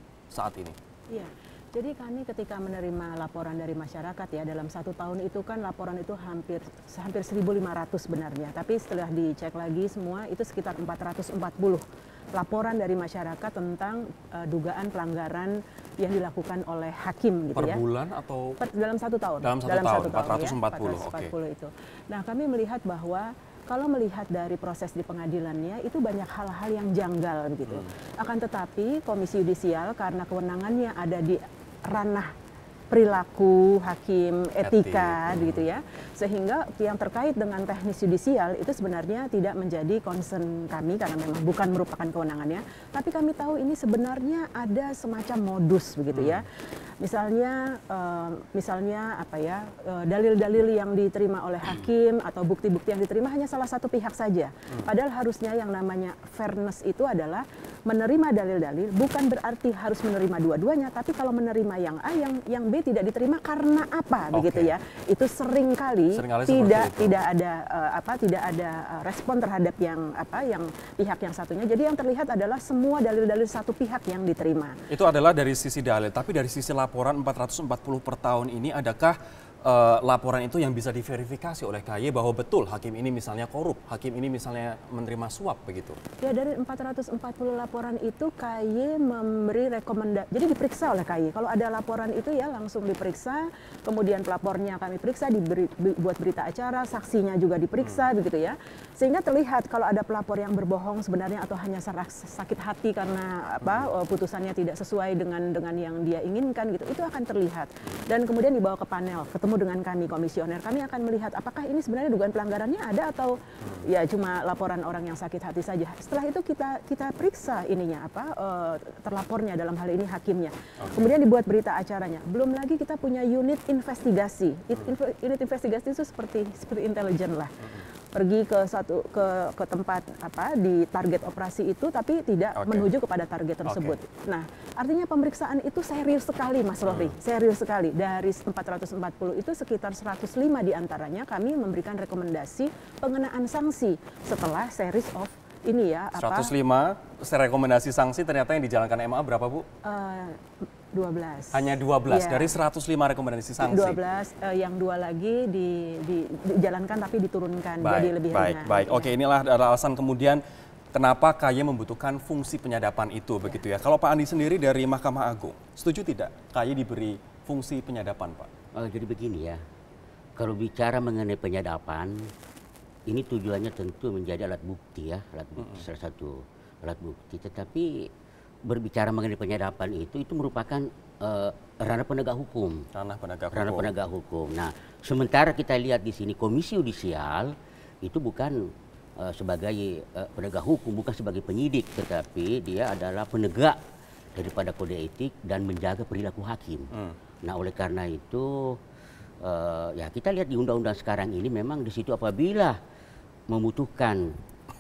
saat ini? Iya. Jadi kami ketika menerima laporan dari masyarakat ya dalam satu tahun itu kan laporan itu hampir hampir 1.500 sebenarnya. Tapi setelah dicek lagi semua itu sekitar 440 laporan dari masyarakat tentang uh, dugaan pelanggaran yang dilakukan oleh hakim gitu per ya. Per bulan atau per, dalam satu tahun? Dalam satu dalam tahun, satu tahun 440. Ya, 440 okay. itu. Nah kami melihat bahwa kalau melihat dari proses di pengadilannya itu banyak hal-hal yang janggal begitu. Hmm. Akan tetapi Komisi Yudisial karena kewenangannya ada di ranah perilaku hakim etika Etik. gitu ya sehingga yang terkait dengan teknis yudisial itu sebenarnya tidak menjadi concern kami karena memang bukan merupakan kewenangannya tapi kami tahu ini sebenarnya ada semacam modus begitu ya. hmm. ya misalnya uh, misalnya apa ya eh, dalil-dalil yang diterima oleh hakim atau bukti-bukti yang diterima hanya salah satu pihak saja. Hmm. Padahal harusnya yang namanya fairness itu adalah menerima dalil-dalil bukan berarti harus menerima dua-duanya, tapi kalau menerima yang A yang yang B tidak diterima karena apa okay. begitu ya. Itu sering kali tidak tidak ada uh, apa tidak ada uh, respon terhadap yang apa yang pihak yang satunya. Jadi yang terlihat adalah semua dalil-dalil satu pihak yang diterima. Itu adalah dari sisi dalil, tapi dari sisi laporan 440 per tahun ini adakah uh, laporan itu yang bisa diverifikasi oleh KY bahwa betul hakim ini misalnya korup, hakim ini misalnya menerima suap begitu? Ya dari 440 laporan itu KY memberi rekomendasi, jadi diperiksa oleh KY. Kalau ada laporan itu ya langsung diperiksa, kemudian pelapornya kami periksa, diberi, buat berita acara, saksinya juga diperiksa hmm. begitu ya. Sehingga terlihat kalau ada pelapor yang berbohong sebenarnya atau hanya sakit hati karena apa hmm. putusannya tidak sesuai dengan dengan yang dia inginkan gitu, itu akan terlihat. Dan kemudian dibawa ke panel, ketemu dengan kami komisioner, kami akan melihat apakah ini sebenarnya dugaan pelanggarannya ada atau hmm. ya cuma laporan orang yang sakit hati saja. Setelah itu kita kita periksa ininya apa uh, terlapornya dalam hal ini hakimnya. Okay. Kemudian dibuat berita acaranya. Belum lagi kita punya unit investigasi. Hmm. Unit investigasi itu seperti seperti intelijen lah. Pergi ke satu ke ke tempat apa di target operasi itu tapi tidak okay. menuju kepada target tersebut. Okay. Nah, artinya pemeriksaan itu serius sekali Mas Rory, hmm. serius sekali. Dari 440 itu sekitar 105 di antaranya kami memberikan rekomendasi pengenaan sanksi setelah series of ini ya apa 105 rekomendasi sanksi ternyata yang dijalankan MA berapa Bu? Uh, 12. Hanya 12 ya. dari 105 rekomendasi sanksi. 12 uh, eh, yang dua lagi di, di, dijalankan tapi diturunkan baik, jadi lebih baik, ringan. Baik, Oke, inilah alasan kemudian kenapa KY membutuhkan fungsi penyadapan itu ya. begitu ya. Kalau Pak Andi sendiri dari Mahkamah Agung, setuju tidak KY diberi fungsi penyadapan, Pak? Oh, jadi begini ya. Kalau bicara mengenai penyadapan, ini tujuannya tentu menjadi alat bukti ya, alat bukti, mm -hmm. salah satu alat bukti. Tetapi berbicara mengenai penyadapan itu itu merupakan uh, ranah penegak hukum. Ranah penegak ranah hukum. penegak hukum. Nah, sementara kita lihat di sini Komisi Yudisial itu bukan uh, sebagai uh, penegak hukum, bukan sebagai penyidik, tetapi dia adalah penegak daripada kode etik dan menjaga perilaku hakim. Hmm. Nah, oleh karena itu uh, ya kita lihat di undang-undang sekarang ini memang di situ apabila membutuhkan